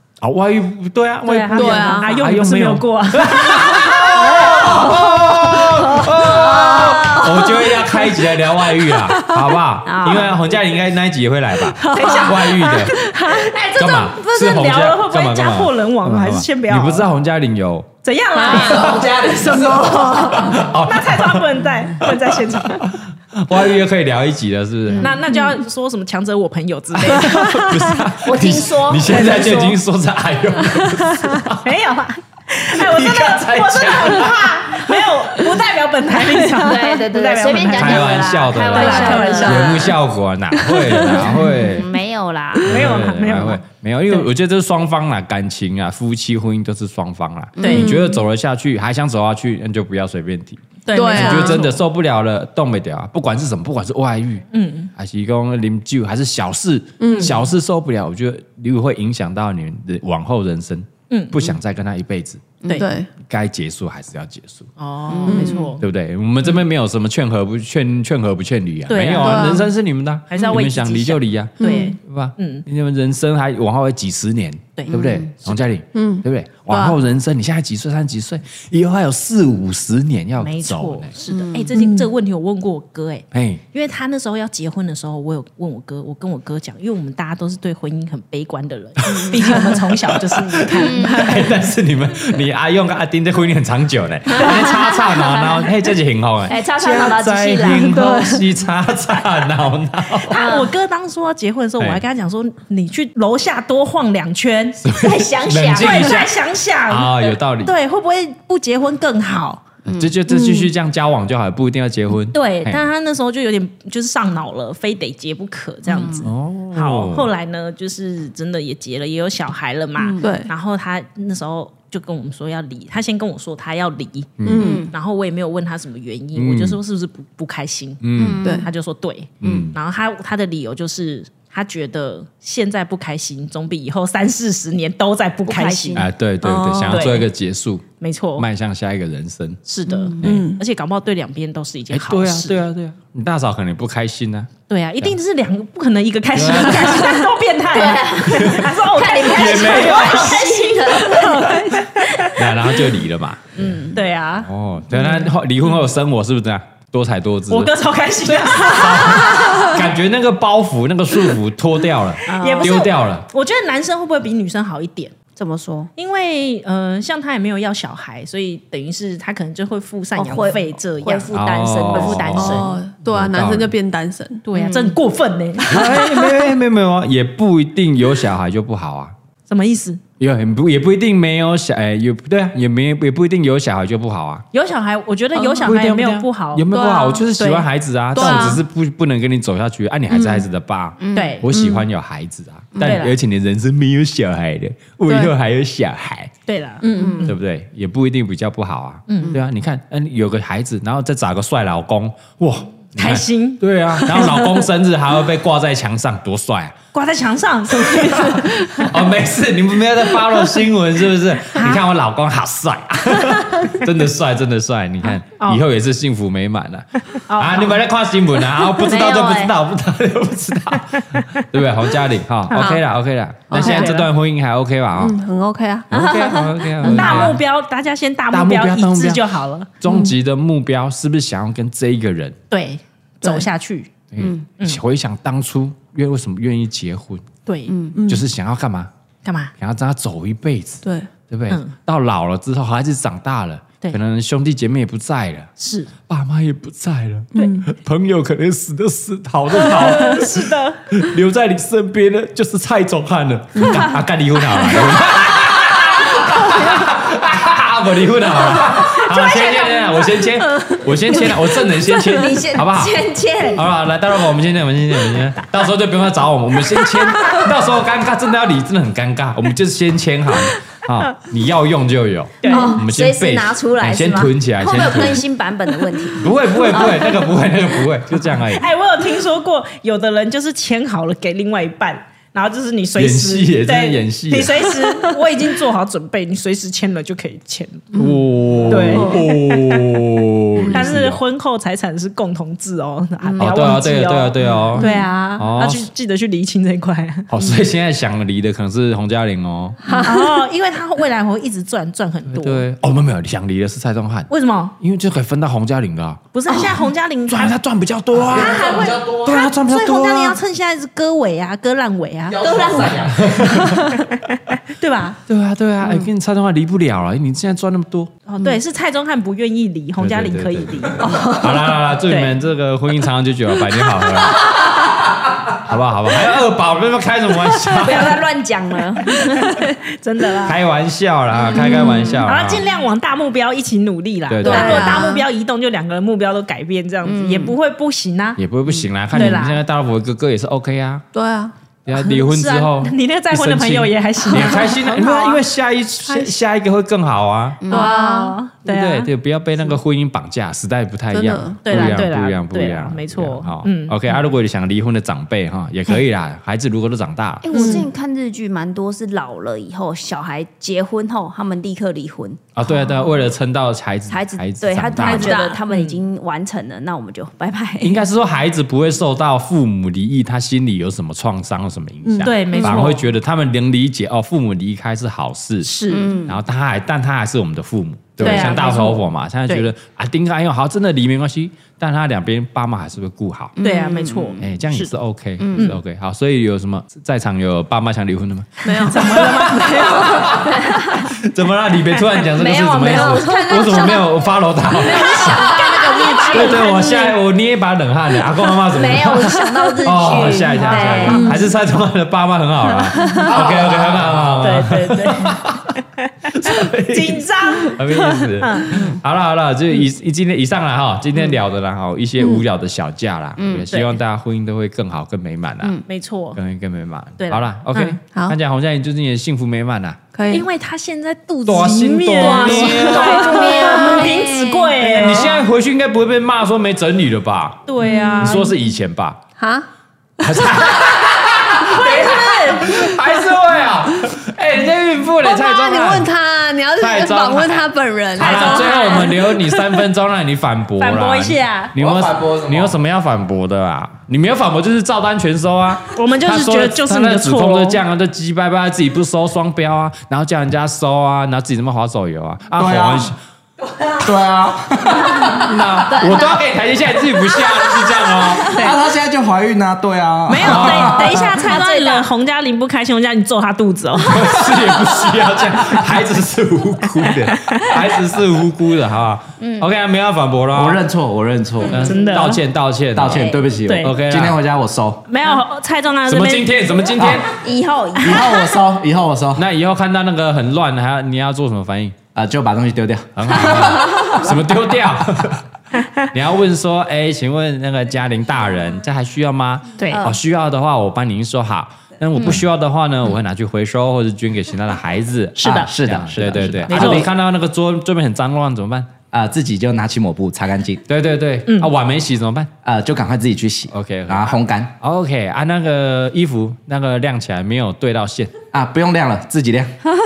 啊！外遇不对啊，外对遇啊，不对啊阿阿用用不是没没有有过 啊，我就要开一集来聊外遇啊，好不 好？啊因为洪嘉玲应该那一集也会来吧？外遇的，哎，干嘛？不是洪嘉聊了会不干嘛干会家嘛破人亡干嘛啊？还是先不要？你不知道洪嘉玲有怎样啊啦？我家里什么？ 那菜他不能在，不能在现场。外遇也可以聊一集了，是不是？ 那那就要说什么强者我朋友之类的，不是啊，我听说你你现在就已经说是阿 用， 没有啊。 哎，我真你刚才的，我真的很怕，没有，不代表本台立 场。对对对不代对，表随便本台讲开讲的玩啦笑的啦开玩笑的，开玩笑节目效果啊哪会哪会嗯？没有啦，没有啦对没有啊哪会啦没有，因为我觉得这是双方啦，感情啊，夫妻婚姻都是双方啦。对你觉得走了下去，还想走下去，那就不要随便提。对对你啊觉得真的受不了了，动不了啊！不管是什么，不管是外遇，嗯，还是讲啉酒，还是小事，嗯，小事受不了，我觉得如果会影响到你的往后人生，嗯，不想再跟他一辈子，对嗯对，该结束还是要结束，哦，没错，对不对？我们这边没有什么劝和不劝劝和不劝离啊，对啊没有对啊，啊人生是你们的啊，还是要你为们自己想离就离啊，对对吧？嗯嗯，你们人生还往后还几十年，对对不对？王嘉玲，嗯，对不对？往后人生，你现在几岁？三十几岁，以后还有四五十年嗯要没走错呢，，是的。哎，最近这个问题我问过我哥，哎，哎。因为他那时候要结婚的时候，我有问我哥，我跟我哥讲，因为我们大家都是对婚姻很悲观的 人，毕竟我们从小就是你看，哎， 但是你们，你阿用跟阿丁这婚姻很长久呢，还吵吵闹闹，嘿，这是很好哎，哎吵吵闹闹家在继续来幸福是吵吵闹闹， 他我哥当初要结婚的时哎候，我还跟他讲说，你去楼下多晃两圈，再想冷想，静一对，下再想想啊有道理对，会不会不结婚更好？就就就继续这样交往就好了，不一定要结婚。对，嘿但他那时候就有点就是上脑了，非得结不可这样子。哦好，后来呢，就是真的也结了，也有小孩了嘛。对然后他那时候就跟我们说要离，他先跟我说他要离，嗯，然后我也没有问他什么原因，嗯我就说是不是不不开心？嗯对他就说对，嗯，然后他他的理由就是他觉得现在不开心，总比以后三四十年都在不开心。哎，对对哦对，想要做一个结束，没错，迈向下一个人生。是的，嗯，而且搞不好对两边都是一件哎，好对啊事。，对啊，啊，对啊，你大嫂肯定不开心啊，对啊，一定是两个，不可能一个开心，一个开心，但是都变态。啊他说哦我看你看不开心，也没有我很开心的，那然后就离了嘛。你， 对啊，哦，对，那后离婚后的生活是不是这啊样多彩多姿？我哥超开心啊的。感觉那个包袱、那个束缚脱掉了，也不是丢掉了。我觉得男生会不会比女生好一点？怎么说？因为呃，像他也没有要小孩，所以等于是他可能就会付赡哦会养费这恢样。复单身，哦恢复单身。哦，对啊，有道理男生就变单身，对呀、啊，这很过分呢、哎，没有没有没有啊，也不一定有小孩就不好啊，什么意思？也很不也不一定没有小，哎，也不对啊，也没也不一定有小孩就不好啊。有小孩，我觉得有小不一孩定也没一定有啊不好，有没有不好？对啊我就是喜欢孩子啊，但我对啊只是不不能跟你走下去啊。你还是孩子的爸，对我喜欢有孩子啊，嗯对但啦而且你人生没有小孩的，我以后还有小孩，对了，对不对？也不一定比较不好啊。嗯，对啊，你看，嗯，有个孩子，然后再找个帅老公，哇，你看开心对啊，然后老公生日还会被挂在墙上，多帅啊！挂在墙上，什么嗯意思？哦，没事，你们没有在 follow 新闻是不是？你看我老公好帅、啊， 真的帅，真的帅！你看、哦以后也是幸福美满了、啊。你们在看新闻啊？啊不知道就不知道，不知道就不知道，对不对？洪嘉玲哈，OK 啦，OK 啦。那现在这段婚姻还 OK 吧？嗯，很 OK 啊。哦，OK，OK，大目标，大家先大大目目标标大目一致标就好了。终极的目标是不是想要跟这一个人？对，走下去，嗯，回想当初愿为什么愿意结婚，对，就是想要干嘛？干嘛？想要跟他走一辈子。对，对不对？嗯到老了之后，孩子长大了，对可能兄弟姐妹也不在了，是爸妈也不在了，对，朋友可能死的死，逃的逃，嗯 是的，嗯留在你身边的就是蔡宗翰了。啊干 啊，干离婚好了，我离婚好了， 好，先签，先签我先签，我先签了，我证人先签，你先， 好不好？先签。好了，来，大老板，我们先签，我们先签，我们先 签，到时候就不用来找我们，我们先 签。到时候尴尬，真的要理，真的很尴尬，我们就是先签 好了啊，你要用就有，对我们先哦随时备，拿出来，哎先是吗囤起来，会不会先有更囤。新版本的问题？不会，不会，不会，那个不会，那个不会，就这 样而已。哎，我有听说过，有的人就是签好了给另外一半，然后就是你随时演戏耶真对是演戏耶你随时 我已经做好准备，你随时签了就可以 签。哦，对哦，但也是哦婚后财产是共同制哦，啊不哦要对啊，忘记对啊，对啊，哦。对啊，对啊，哦要去记得去厘清这一 块好，所以现在想离的可能是洪嘉玲哦，哦，因为他未来会一直赚赚很多。对，哦，没有没有，想离的是蔡宗翰，为什么？因为就可以分到洪嘉玲的啊，不是啊现在洪嘉玲赚他赚比较多啊，他还会对啊，赚比所较以洪多嘉玲要啊，趁现在是割尾啊，割烂尾啊，都让我对吧？对啊，对啊，嗯哎，跟你蔡宗翰离不了了，你现在赚那么 多，哦，对，是蔡宗翰不愿意离，洪嘉玲可以嗯对离。哦好啦啦啦，祝你们这个婚姻长长久久，百年好合 啊，好不好？好不好？还有二宝，不要开什么玩笑，嗯不要再乱讲了。 真的啦。开玩笑啦，开开玩笑好啦了，，尽量往大目标一起努力啦。啊对对那如对嗯果大目标移动，就两个人目标都改变，这样子也不会不行啊。也不会不行啦，看你对啦们现在大老婆的哥哥也是 OK 啊，对啊，对啊，离婚是之啊后， 你那个再婚的朋友也还 行啊也开心啊，因为因为下一下下一个会更好啊，嗯对对啊，对不对？啊，对，不要被那个婚姻绑架，时代不太一样，不真一的对啦样，对啦不一样，不对一啦样，没错不一样好嗯，OK 啊，如果你想离婚的长辈哈，也可以 啦，孩子如果都长大了哎，我最近看日剧，蛮多是老了以后，小孩结婚后，他们立刻离婚，啊，对啊，对啊，为了撑到孩子孩子孩子对他长大他觉了。嗯得他们已经完成了，那我们就拜拜。应该是说孩子不会受到父母离异，他心里有什么创伤、有什么影响？嗯对没错反而会觉得他们能理解哦，父母离开是好事，是，然后他还，但他还是我们的父母，对不对对？啊像大头佛嘛，现在觉得啊，丁开用好，真的离没关系，但他两边爸妈还是会顾好，对啊，没错。哎，这样也是 OK，是 OK。好，所以有什么在场有爸妈想离婚的吗？没有，怎么了吗？没有，怎么了？李别突然讲这个是什么意没有没有思？我怎么没有 follow 到？对对，我吓，我捏一把冷汗了。阿公阿妈怎么了没有，我想到日剧， 哦，吓一跳，吓一对跳，还是蔡宗翰的爸妈很好啦。OK OK，很好，很好，很好对对 对，紧张。很有意思。好了好了，就以以今天以上了哈，今天聊的啦哈，一些无聊的小架啦，对希望大家婚姻都会更好、更美满啦，没错，更更美满。嗯啊对啦好了，OK，好看起来洪嘉颖最近也幸福美满啊啦，可以因。为他现在肚子多里心面多对心对母凭子贵哎你现欸，在回去应该不会被骂说没整理了吧？对啊你，说是以前吧？啊，还是还是会啊？哎，人家孕妇嘞，我蔡妈，宗你翰问。他，你要是蔡宗翰访问他本人，好了，最后我们留你三分钟，让你反驳啦反驳一下你有没我有要反驳什么你有什么要反驳的啊？你没有反驳就是照单全收啊。我们就是觉得就是你他的指错哦控咯就这样啊，就鸡掰掰，自己不收双标啊，然后叫人家收啊，然后自己他妈划手游啊，啊，对啊吼完对啊，那我都要给你台阶下，你自己不下是这样哦。啊，她现在就怀孕啊，对啊，没有，等等一下，蔡宗翰洪嘉玲不开心，洪嘉玲揍他肚子哦。是也不需要这样，孩子是无辜的，孩子是无辜的，好不好？嗯，OK 啊，没有反驳了，我认错，我认错，嗯真的道歉，道歉，道歉，对不起，对我 OK 啦今天回家我收，没有，蔡宗翰啊什这么今边天，什么今天？以后以后以后我收，以后我收，那以后看到那个很乱的，还要你要做什么反应？啊，就把东西丢掉。很好， 什么丢掉？ 你要问说，哎、请问那个嘉玲大人，这还需要吗？对哦，需要的话我帮您说好。但我不需要的话嗯呢，我会拿去回收或者捐给其他的孩子。是的啊是这样的，是的，对是对的对。没啊错你看到那个桌桌面很脏乱怎么办？啊，自己就拿起抹布擦干净，对对对，嗯啊碗没洗怎么办啊，就赶快自己去洗 OK，OK 然后烘干， ？OK 啊，那个衣服那个晾起来没有对到线啊，不用晾了，自己晾，